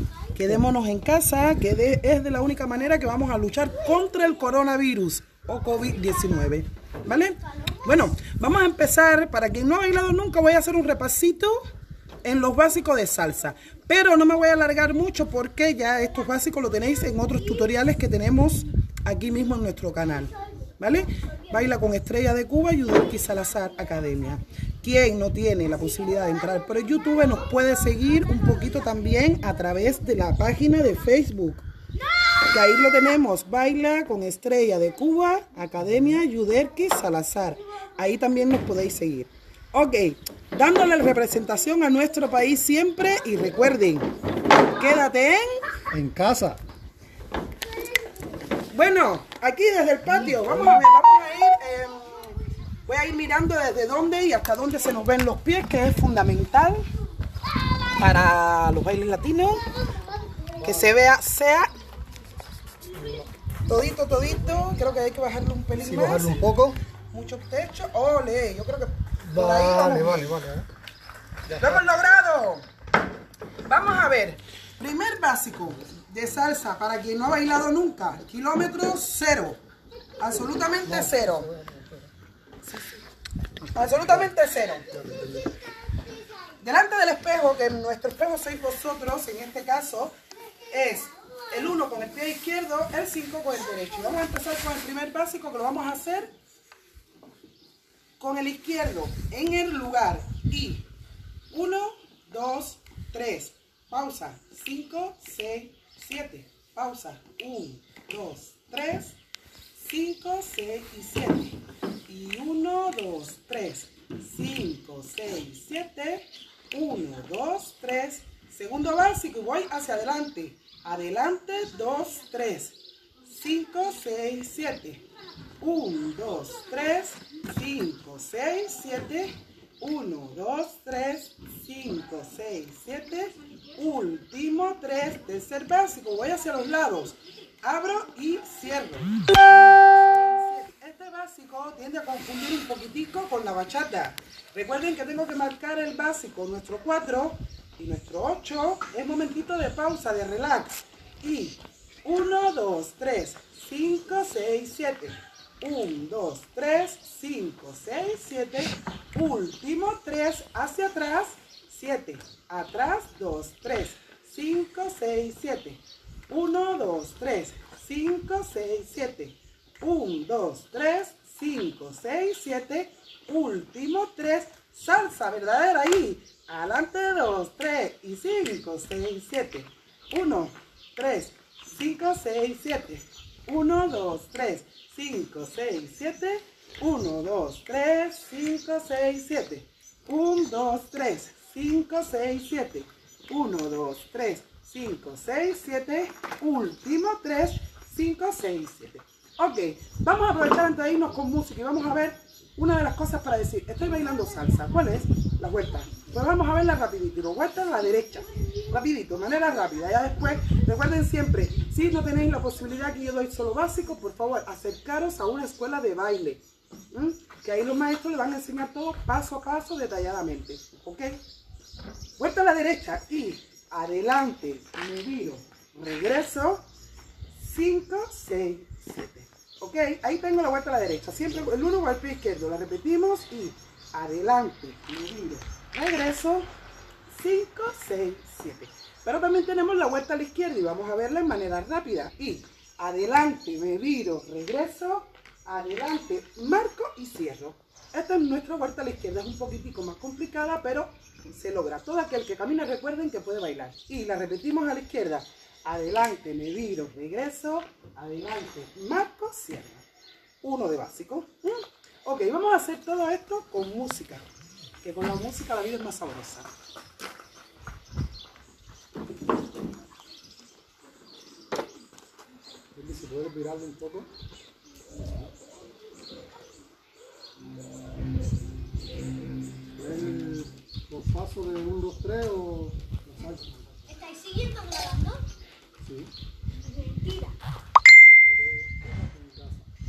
Quedémonos en casa, que es de la única manera que vamos a luchar contra el coronavirus o COVID-19. ¿Vale? Bueno, vamos a empezar. Para quien no ha bailado nunca, voy a hacer un repasito en los básicos de salsa. Pero no me voy a alargar mucho porque ya estos básicos lo tenéis en otros tutoriales que tenemos aquí mismo en nuestro canal. ¿Vale? Baila con Estrella de Cuba y Udolki Salazar Academia. Quien no tiene la posibilidad de entrar por YouTube nos puede seguir un poquito también a través de la página de Facebook ahí lo tenemos, Baila con Estrella de Cuba, Academia Yuderki Salazar. Ahí también nos podéis seguir. Ok, dándole representación a nuestro país siempre y recuerden, quédate en... En casa. Bueno, aquí desde el patio, vamos a ver, vamos a ir... Em, voy a ir mirando desde dónde y hasta dónde se nos ven los pies, que es fundamental para los bailes latinos. Que se vea, sea Todito, todito. Creo que hay que bajarle un pelín sí, más. bajarle un poco. Mucho techo. Ole, yo creo que por vale, ahí vale, vale, ¿eh? ¡Lo hemos logrado! Vamos a ver. Primer básico de salsa para quien no ha bailado nunca. Kilómetro cero. Absolutamente cero. Absolutamente cero. Delante del espejo, que nuestro espejo sois vosotros, en este caso, es el 1 con el pie izquierdo, el 5 con el derecho. Vamos a empezar con el primer básico que lo vamos a hacer con el izquierdo en el lugar. Y 1, 2, 3, pausa, 5, 6, 7, pausa, 1, 2, 3, 5, 6 y 7 y 1, 2, 3, 5, 6, 7, 1, 2, 3, segundo básico y voy hacia adelante, Adelante, 2, 3, 5, 6, 7. 1, 2, 3, 5, 6, 7. 1, 2, 3, 5, 6, 7. Último 3, tercer básico. Voy hacia los lados. Abro y cierro. Este básico tiende a confundir un poquitico con la bachata. Recuerden que tengo que marcar el básico, nuestro 4 y nuestro 8 es momentito de pausa, de relax. Y 1, 2, 3, 5, 6, 7. 1, 2, 3, 5, 6, 7. Último 3 hacia atrás. 7. Atrás 2, 3, 5, 6, 7. 1, 2, 3, 5, 6, 7. 1, 2, 3, 5, 6, 7. Último 3. Salsa verdadera ahí. Adelante 2, 3 y 5, 6, 7. 1, 3, 5, 6, 7. 1, 2, 3, 5, 6, 7. 1, 2, 3, 5, 6, 7. 1, 2, 3, 5, 6, 7. 1, 2, 3, 5, 6, 7. Último 3, 5, 6, 7. Ok, vamos a aprovechar antes de irnos con música y vamos a ver una de las cosas para decir, estoy bailando salsa. ¿Cuál es? La vuelta. Pues vamos a verla rapidito. Vuelta a la derecha. Rapidito, manera rápida. Ya después, recuerden siempre, si no tenéis la posibilidad que yo doy solo básico, por favor, acercaros a una escuela de baile. Que ahí los maestros le van a enseñar todo paso a paso, detalladamente. ¿Ok? Vuelta a la derecha y adelante, me regreso, 5, 6, 7. Ok, ahí tengo la vuelta a la derecha. Siempre el uno va al pie izquierdo. La repetimos y adelante, me giro, regreso, 5, 6, 7. Pero también tenemos la vuelta a la izquierda y vamos a verla en manera rápida. Y adelante, me viro, regreso, adelante, marco y cierro. Esta es nuestra vuelta a la izquierda. Es un poquitico más complicada, pero se logra. Todo aquel que camina recuerden que puede bailar. Y la repetimos a la izquierda adelante, me viro, regreso, adelante, marco, cierro. Uno de básico. ¿Mm? Ok, vamos a hacer todo esto con música, que con la música la vida es más sabrosa. ¿Se puede virarlo un poco? paso de 1, 2, 3 o la salsa. ¿Estáis siguiendo. Mentira.